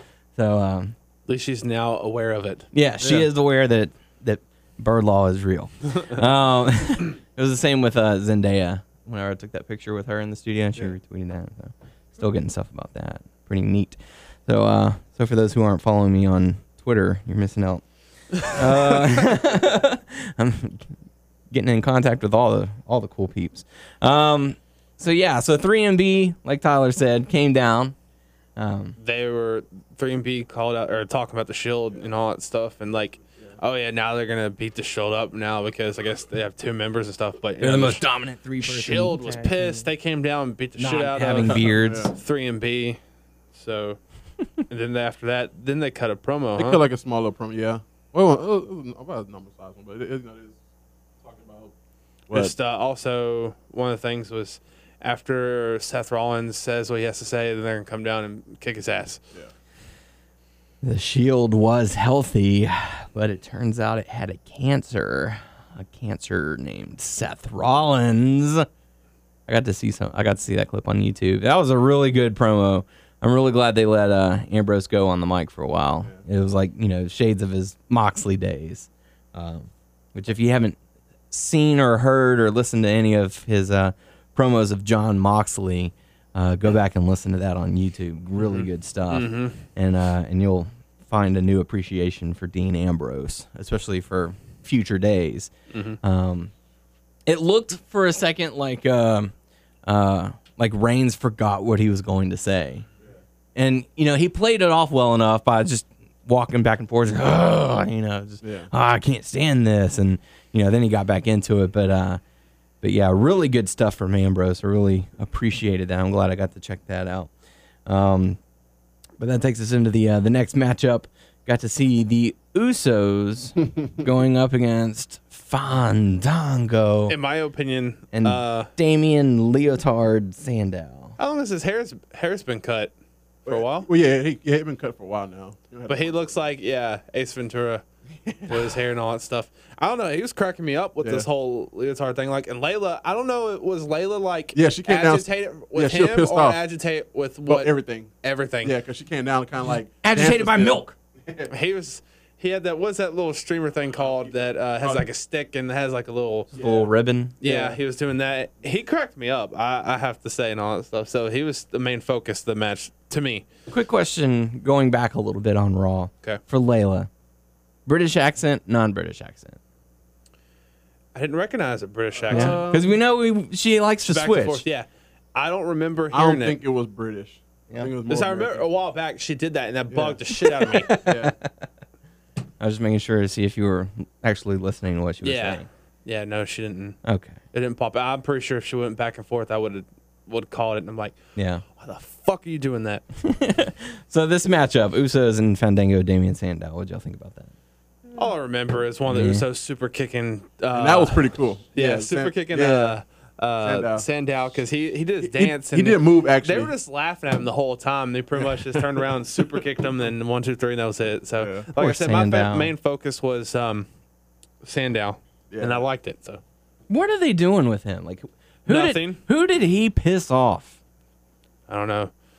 So um, At least she's now aware of it. yeah, she is aware that that bird law is real. um, it was the same with uh, Zendaya. Whenever I took that picture with her in the studio, she retweeted that. So still getting stuff about that. Pretty neat. So uh, so for those who aren't following me on Twitter, you're missing out. Uh, I'm getting in contact with all the all the cool peeps. Um, so yeah, so 3MB, like Tyler said, came down. Um, They were three and B called out or talking about the shield and all that stuff and like, oh yeah, now they're gonna beat the shield up now because I guess they have two members and stuff. But they're the most dominant three. Shield was pissed. They came down and beat the Not shit out having of beards. three and B. So, and then after that, then they cut a promo. They huh? cut like a small little promo, yeah. Well, it was, it was about a number size one, but it, it, you know, it's talking about Just uh, also one of the things was after Seth Rollins says what he has to say, then they're gonna come down and kick his ass. The shield was healthy, but it turns out it had a cancer. A cancer named Seth Rollins. I got to see some I got to see that clip on YouTube. That was a really good promo. I'm really glad they let uh, Ambrose go on the mic for a while. It was like, you know, shades of his Moxley days. Um, which if you haven't seen or heard or listened to any of his uh, promos of John Moxley, uh, go back and listen to that on YouTube. Really good stuff, and uh, and you'll find a new appreciation for Dean Ambrose, especially for future days. Um, it looked for a second like um uh, like Reigns forgot what he was going to say. And you know he played it off well enough by just walking back and forth, "Ugh," you know, just Yeah. "Ah, I can't stand this, and you know then he got back into it. But uh, but yeah, really good stuff from Ambrose. I really appreciated that. I'm glad I got to check that out. Um, but that takes us into the uh, the next matchup. Got to see the Usos going up against Fandango In my opinion, and uh, Damien Leotard Sandow. how long has his hair's hair's been cut for a while? Well, yeah, he, he had been cut for a while now. But he looks like yeah, Ace Ventura with his hair and all that stuff. I don't know. He was cracking me up with Yeah. this whole leotard thing. Like and Layla, I don't know. It was Layla like Yeah, she came down- agitated with yeah, she was him pissed or off. agitate with well, what everything. everything. Yeah, because she came down kind of like Agitated danced by still. milk. He was he had that what's that little streamer thing called that uh, has like a stick and has like a little yeah. Little ribbon. he was doing that. He cracked me up. I, I have to say and all that stuff. So he was the main focus of the match to me. Quick question going back a little bit on Raw. Okay. For Layla. British accent, non British accent. I didn't recognize a British Uh-huh. accent. Uh, Yeah. Because we know we, she likes to Um, Back and switch. forth. Yeah, I don't remember hearing I don't it. think it was British. I think it was more Because I remember a American. while back she did that and that bugged the shit out of me. Yeah. I was just making sure to see if you were actually listening to what she was yeah. saying. Yeah, no, she didn't. Okay. It didn't pop out. I'm pretty sure if she went back and forth, I would have would called it. And I'm like, Yeah. why the fuck are you doing that? So this matchup, Usos and Fandango, Damien Sandow. What would y'all think about that? All I remember is one of the Usos super kicking. Uh, And that was pretty cool. Yeah, super Sam- kicking. yeah. Uh, uh, Sandow. Sandow because he he did his He- dance. He, and didn't move actually. They were just laughing at him the whole time. They pretty much just turned around, super kicked him, then one, two, three, and that was it. So, Yeah. like Poor I said, my Sandow. fa- main focus was um, Sandow, Yeah. and I liked it. So, What are they doing with him? Like, who Nothing. did who did he piss off? I don't know.